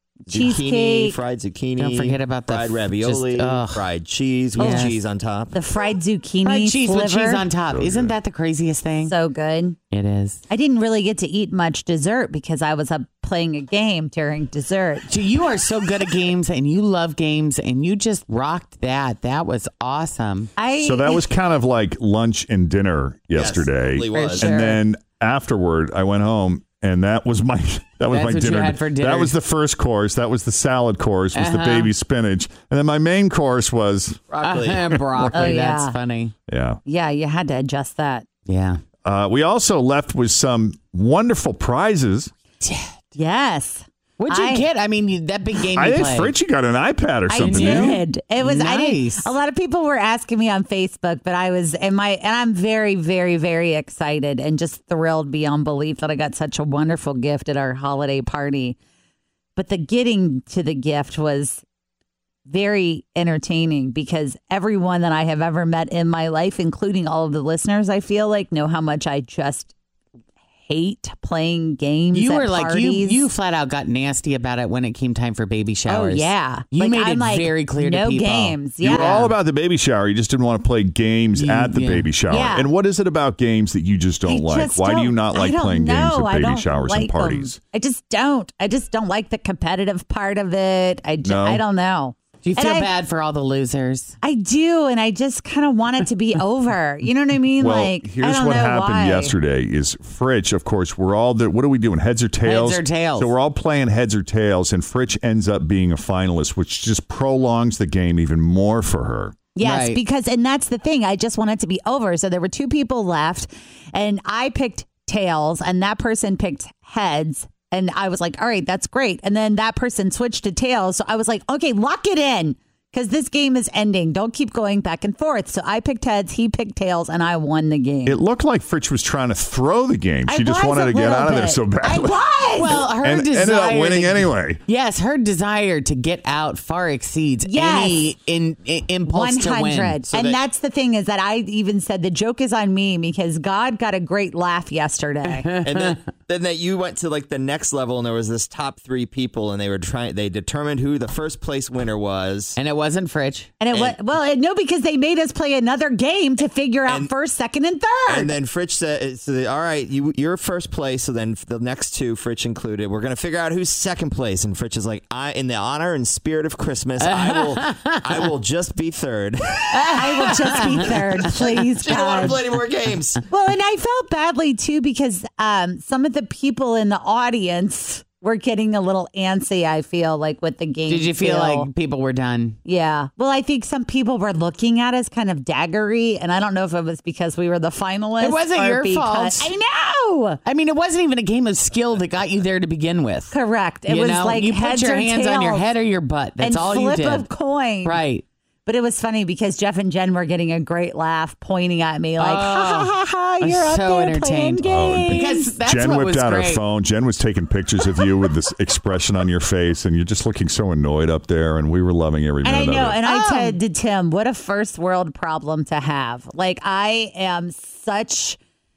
zucchini, cheesecake, fried zucchini. Don't forget about the fried f- ravioli, just- ugh. Oh, fried cheese with Yes. cheese on top. the fried zucchini Fried cheese sliver. with cheese on top. Isn't that the craziest thing? so good? It is. I didn't really get to eat much dessert because I was up playing a game during dessert. So you are so good at games and you love games and you just rocked that. That was awesome. I so that was kind of like lunch and dinner yesterday. totally was. For sure. And then afterward, I went home and that was my that was That's my what you dinner. had for dinner. That was the first course. That was the salad course. Was the Uh-huh. baby spinach, and then my main course was broccoli. broccoli. Oh, yeah. That's funny. yeah. Yeah, you had to adjust that. Yeah. Uh, we also left with some wonderful prizes. Yes. What'd you I- get? I mean, you- that big game. I you think played. Fritchie got an iPad or I something. didn't he? did. It was I did. Nice. A lot of people were asking me on Facebook, but I was and my and I'm very very very excited and just thrilled beyond belief that I got such a wonderful gift at our holiday party. But the getting to the gift was very entertaining because everyone that I have ever met in my life, including all of the listeners, I feel like know how much I just hate playing games. You at were like you. parties. You flat out got nasty about it when it came time for baby showers. Oh yeah, you Like, made I'm it like, very clear no to people. games. You Yeah, were all about the baby shower. You just didn't want to play games at the yeah. baby shower. Yeah. And what is it about games that you just don't I like? just Why do you don't- not I like don't playing games know. at I baby don't showers like and 'em. parties? I just don't. I just don't like the competitive part of it. I just, No? I don't know. Do you And feel I- bad for all the losers? I do, and I just kind of want it to be over. You know what I mean? Well, like, I here's don't what know happened why. yesterday is Fritch, of course, we're all the what are we doing? Heads or tails? or tails. So we're all playing heads or tails, and Fritch ends up being a finalist, which just prolongs the game even more for her. Yes, because. because and that's the thing. I just want it to be over. So there were two people left, and I picked tails, and that person picked heads. And I was like, all right, that's great. And then that person switched to tails. So I was like, okay, lock it in because this game is ending. Don't keep going back and forth. So I picked heads, he picked tails, and I won the game. It looked like Fritch was trying to throw the game. She just was wanted a to get little out of there bit. so badly. I was. Well, her And desire ended up winning to- anyway. Yes, her desire to get out far exceeds Yes. any in, i- impulse to win. 100. and that's the thing is that I even said the joke is on me because God got a great laugh yesterday. and then, then that you went to like the next level and there was this top three people and they were trying they determined who the first place winner was and it wasn't fridge And it was well, it, no, because they made us play another game to figure out first, second, and third. and then Fritch said, so, "All right, you you're first place." So then the next two, Fritch included, we're gonna figure out who's second place. And Fritch is like, "I, in the honor and spirit of Christmas, I will, I will just be third. I will just be third, please. She didn't wanna God. play any more games. Well, and I felt badly too because um, some of the people in the audience were getting a little antsy. I feel like with the game. Did you feel too. like people were done? Yeah. Well, I think some people were looking at us kind of daggery, and I don't know if it was because we were the finalists. It wasn't or your fault. because- I know. I mean, it wasn't even a game of skill that got you there to begin with. Correct. It You was know? like you put heads your or hands on your tails. head or your butt. That's and all you flip did. a coin. Right. But it was funny because Jeff and Jen were getting a great laugh, pointing at me like, Oh, ha ha ha ha, I'm you're up so there playing entertained. Oh, games. Because that's Jen what whipped was out her great. phone. Jen was taking pictures of you with this expression on your face, and you're just looking so annoyed up there. And we were loving every and minute I know, of it. and I said to Tim, what a first world problem to have. Like I am such